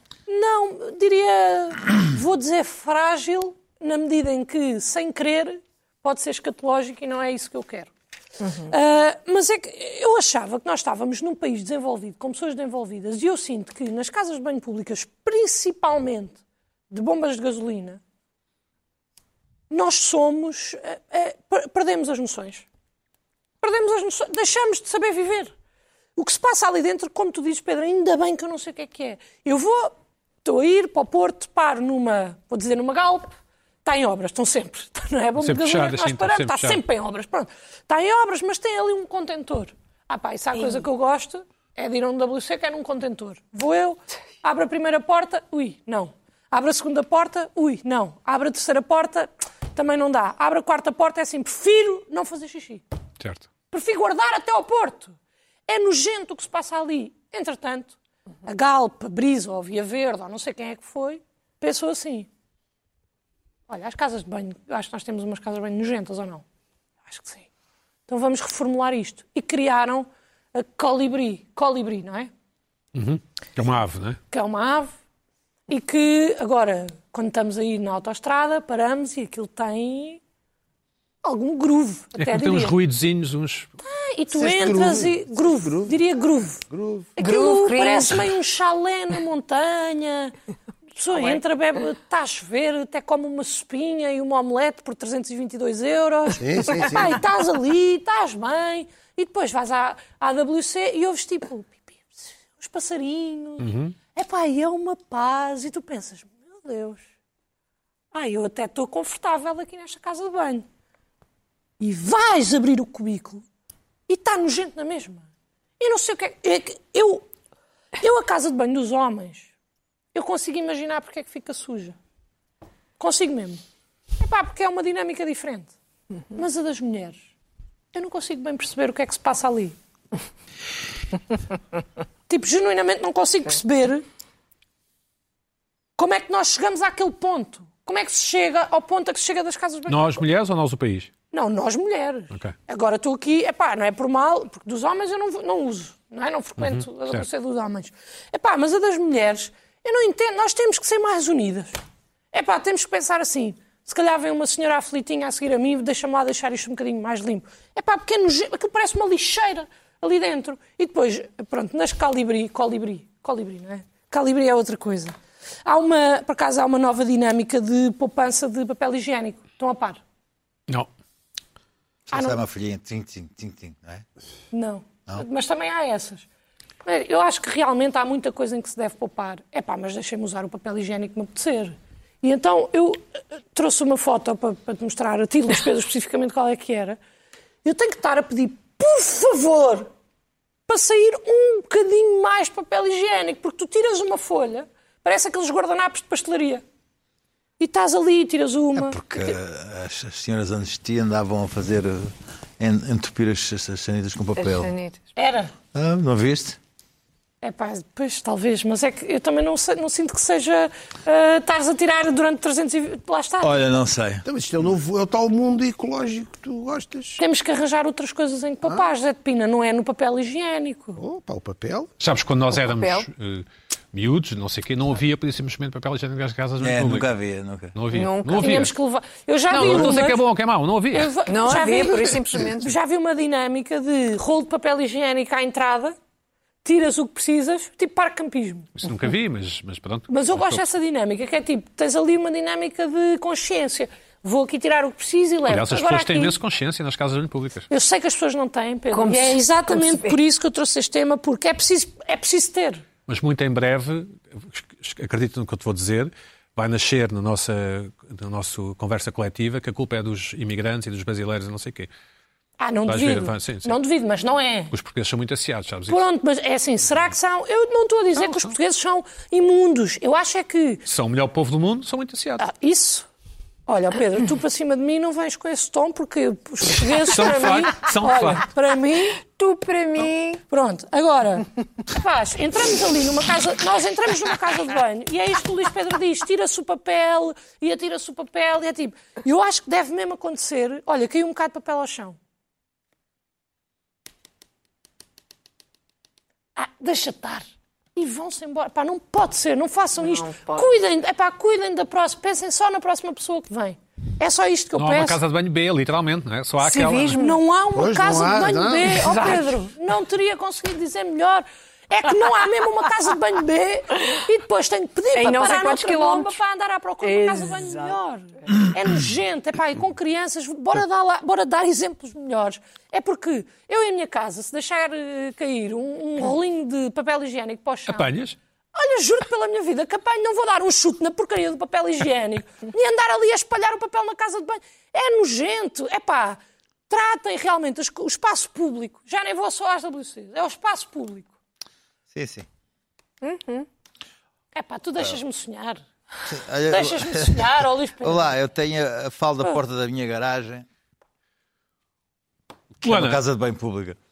Não, diria, vou dizer frágil, na medida em que, sem querer, pode ser escatológico e não é isso que eu quero. Ah, mas é que eu achava que nós estávamos num país desenvolvido, com pessoas desenvolvidas, e eu sinto que nas casas de banho públicas, principalmente de bombas de gasolina, nós somos. ah, ah, per- perdemos as noções. Perdemos as noções. Deixamos de saber viver. O que se passa ali dentro, como tu dizes, Pedro, ainda bem que eu não sei o que é que é. Eu vou, estou a ir para o Porto, paro numa, vou dizer numa Galp, está em obras, estão sempre. Não é bom Sempre fechadas, nós sim, estão paramos, sempre está fechadas. sempre em obras. Pronto, está em obras, mas tem ali um contentor. Ah pá, isso há coisa que eu gosto, é de ir a um WC que é num contentor. Vou eu, abro a primeira porta, ui, não. Abro a segunda porta, ui, não. Abro a terceira porta, também não dá. Abro a quarta porta, é assim, prefiro não fazer xixi Certo. prefiro guardar até ao Porto. É nojento o que se passa ali. Entretanto, a Galp, a Brisa ou a Via Verde, ou não sei quem é que foi, pensou assim: olha, as casas de banho, eu acho que nós temos umas casas de banho nojentas ou não? Acho que sim. Então vamos reformular isto. E criaram a Colibri, Colibri, não é? É uma ave, não é? que é uma ave e que agora, quando estamos aí na autoestrada, paramos e aquilo tem algum groove. É até que tem uns diria. ruidozinhos, uns. E tu Disseste entras groove. e. Groove, diria groove. Aquilo Groove, cringe. parece meio um chalé na montanha. A Tá pessoa entra, bebe, está a chover, até come uma sopinha e uma omelete por 322 euros. Sim, sim, sim. Pá, e estás ali, estás bem. E depois vais à, à AWC e ouves tipo pipi, os passarinhos. Uhum. É pá, e é uma paz. E tu pensas, meu Deus, ah, eu até estou confortável aqui nesta casa de banho. E vais abrir o cubículo e está nojento na mesma. Eu não sei o que é. que- é que eu, eu, a casa de banho dos homens, eu consigo imaginar porque é que fica suja. Consigo mesmo. Epá, porque é uma dinâmica diferente. Mas a das mulheres, eu não consigo bem perceber o que é que se passa ali. tipo, genuinamente não consigo perceber como é que nós chegamos àquele ponto. Como é que se chega ao ponto a que se chega das casas de banho? Nós, mulheres ou nós, o país? Não, nós mulheres. Ok. Agora estou aqui, epá, não é por mal, porque dos homens eu não, vou- não uso, não é? Não frequento a Uhum. certo. adolescência dos homens. Epá, mas a das mulheres, eu não entendo, nós temos que ser mais unidas. Epá, temos que pensar assim, se calhar vem uma senhora aflitinha a seguir a mim, deixa-me lá deixar isto um bocadinho mais limpo. Epá, porque é noje- aquilo parece uma lixeira ali dentro. E depois, pronto, nas Calibri, Colibri, Colibri, não é? Calibri é outra coisa. Há uma, por acaso, há uma nova dinâmica de poupança de papel higiênico. Estão a par? Não. Já Ah, não. sai é uma folhinha, tim, tim, tim, tim, não é? Não. Mas também há essas. Eu acho que realmente há muita coisa em que se deve poupar. É pá, mas deixem-me usar o papel higiênico que me apetecer. E então eu eh, trouxe uma foto para, para te mostrar a ti, Luís Pedro, especificamente qual é que era. Eu tenho que estar a pedir, por favor, para sair um bocadinho mais de papel higiênico, porque tu tiras uma folha, parece aqueles guardanapos de pastelaria. E estás ali, tiras uma. É Porque eh, as, as senhoras anistia andavam a fazer eh, en- entupir as, as, as sanitas com é papel. Era. Ah, não viste? É pá, pois talvez, mas é que eu também não, sei- não sinto que seja ah, estares a tirar durante 300 e... Lá está. Olha, não sei. Então, mas isto é o, novo, é o tal mundo ecológico que tu gostas. Temos que arranjar outras coisas em que papar, José de Pina, não é no papel higiênico. Opa, o papel. Sabes, quando nós éramos papel. eh, miúdos, não sei o quê, não havia por isso, simplesmente papel higiênico nas casas É, públicas. nunca havia, nunca. Não havia. Nunca. Não havia. Tínhamos que levar. Eu já vi Não, não sei umas- que é bom ou que é mau, não havia. eu va- Não já havia, vi- por isso é simplesmente. Já vi uma dinâmica de rolo de papel higiênico à entrada, tiras o que precisas, tipo parque campismo. Isso nunca vi, mas, mas pronto. Mas eu gosto dessa dinâmica, que é tipo, tens ali uma dinâmica de consciência. Vou aqui tirar o que preciso e levo. Aliás, as Agora pessoas têm aqui- imensa consciência nas casas públicas. Eu sei que as pessoas não têm, Pedro. Como e é se- como exatamente se vê. por isso que eu trouxe este tema, porque é preciso, é preciso ter. mas muito em breve, acredito no que eu te vou dizer, vai nascer na nossa, na nossa conversa coletiva que a culpa é dos imigrantes e dos brasileiros e não sei o quê. Ah, não Vais duvido. ver, vai, sim, sim. Não duvido, mas não é. Os portugueses são muito aciados, sabes? isso? Pronto, mas é assim, será que são? Eu não estou a dizer que os portugueses são imundos. Eu acho é que São o melhor povo do mundo, são muito aciados. Ah, isso. Olha, Pedro, tu para cima de mim não vens com esse tom, porque os portugueses São para de mim... facto, são de olha, facto. para mim... Tu para mim. Pronto, agora, rapaz, entramos ali numa casa, nós entramos numa casa de banho e é isto que o Luís Pedro diz: tira-se o papel e atira-se o papel e é tipo. Eu acho que deve mesmo acontecer. Olha, caiu um bocado de papel ao chão. Ah, deixa estar. E vão-se embora. Pá, não pode ser, não façam isto. pode. Cuidem, epá, cuidem da próxima, pensem só na próxima pessoa que vem. É só isto que eu Não há peço. uma casa de banho B, literalmente, não é? Só há aquela. não é? Civismo. Não há uma Pois, casa não há, de banho não. B. Ó Exato. Pedro, não teria conseguido dizer melhor. É que não há mesmo uma casa de banho B e depois tenho que pedir Em para não sei parar quantos noutra bomba quilómetros. para andar à procura de uma casa de banho melhor. É nojento, é pá, e com crianças, bora dar, lá- bora dar exemplos melhores. É porque eu em minha casa, se deixar eh, cair um, um rolinho de papel higiênico para o chão, Apanhas? Olha, juro pela minha vida, que apanho, não vou dar um chute na porcaria do papel higiênico, nem andar ali a espalhar o papel na casa de banho. É nojento, é pá. Tratem realmente as co- o espaço público. Já nem vou só às WCs, é o espaço público. Sim, sim. É pá, tu deixas-me sonhar. Olha, Deixas-me sonhar, ó Luís Pedro. É. Olá, eu tenho a- a falda Ah. da porta da minha garagem, que é uma Luana, casa de bem pública.